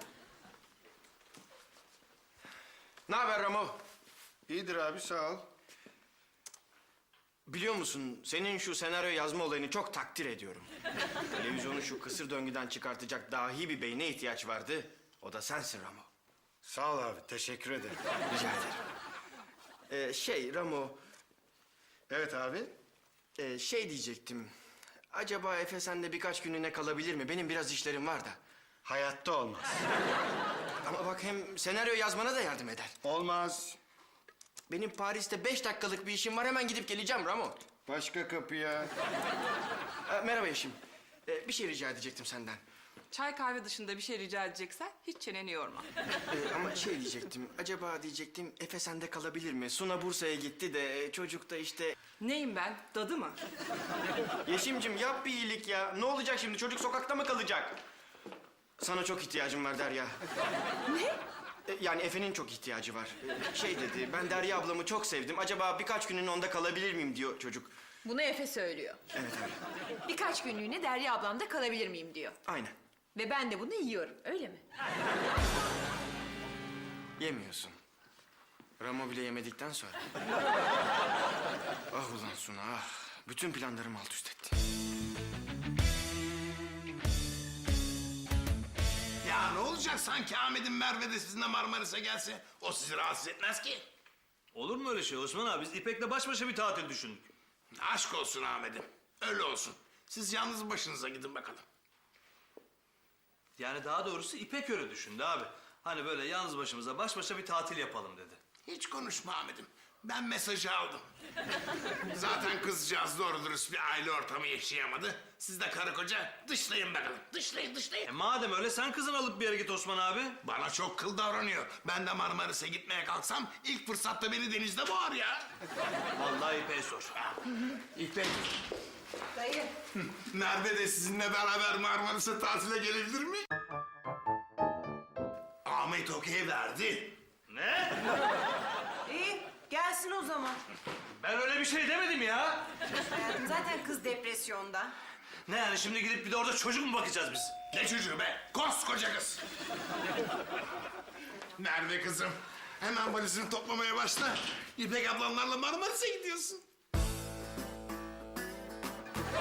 Ne haber Ramo? İyidir abi sağ ol. Biliyor musun senin şu senaryo yazma olayını çok takdir ediyorum. Televizyonu şu kısır döngüden çıkartacak dahi bir beyne ihtiyaç vardı. O da sensin Ramo. Sağ ol abi teşekkür ederim. Rica ederim. Ee, şey Ramo, Evet abi. e, şey diyecektim. Acaba Efe sende birkaç günlüğüne kalabilir mi? Benim biraz işlerim var da. Hayatta olmaz. Ama bak hem senaryo yazmana da yardım eder. Olmaz. Benim Paris'te beş dakikalık bir işim var. Hemen gidip geleceğim Ramo. Başka kapıya. Ee, merhaba Yeşim. Ee, bir şey rica edecektim senden. Çay kahve dışında bir şey rica edeceksen hiç çeneni yorma. Ee, ama şey diyecektim. Acaba diyecektim Efe sende kalabilir mi? Suna Bursa'ya gitti de e, çocuk da işte... Neyim ben? Dadı mı? Yeşimcim yap bir iyilik ya. Ne olacak şimdi? Çocuk sokakta mı kalacak? Sana çok ihtiyacım var Derya. Ne? E, Yani Efe'nin çok ihtiyacı var. E, Şey dedi, ben Derya ablamı çok sevdim. Acaba birkaç günün onda kalabilir miyim diyor çocuk. Bunu Efe söylüyor. Evet abi, Birkaç günlüğüne Derya ablamda kalabilir miyim diyor. aynen. Ve ben de bunu yiyorum, öyle mi? Yemiyorsun. Ramo bile yemedikten sonra. ah ulan Suna, ah. Bütün planlarımı alt üst etti. Ya ne olacak sanki Ahmet'in Merve de sizinle Marmaris'e gelse? O sizi rahatsız etmez ki. Olur mu öyle şey Osman abi? Biz İpek'le baş başa bir tatil düşündük. Aşk olsun Ahmet'im. Öyle olsun. Siz yalnız başınıza gidin bakalım. Yani daha doğrusu İpek öyle düşündü abi. Hani böyle yalnız başımıza baş başa bir tatil yapalım dedi. Hiç konuşma Ahmet'im. Ben mesajı aldım. Zaten kızcağız doğru dürüst bir aile ortamı yaşayamadı. Siz de karı koca dışlayın bakalım. Dışlayın, E dışlayın. madem öyle sen kızını alıp bir yere git Osman abi. Bana çok kıl davranıyor. Ben de Marmaris'e gitmeye kalksam ilk fırsatta beni denizde boğar ya. Vallahi İpek'e sor. İpek, Dayı. Merve de sizinle beraber Marmaris'e tatile gelebilir mi? Ahmet okey verdi. Ne? İyi, gelsin o zaman. Ben öyle bir şey demedim ya. Hayatım zaten kız depresyonda. Ne yani şimdi gidip bir de orada çocuk mu bakacağız biz? Ne çocuğu be? Koskoca kız. Nerede kızım? Hemen valizini toplamaya başla. İpek ablamlarla Marmaris'e gidiyorsun.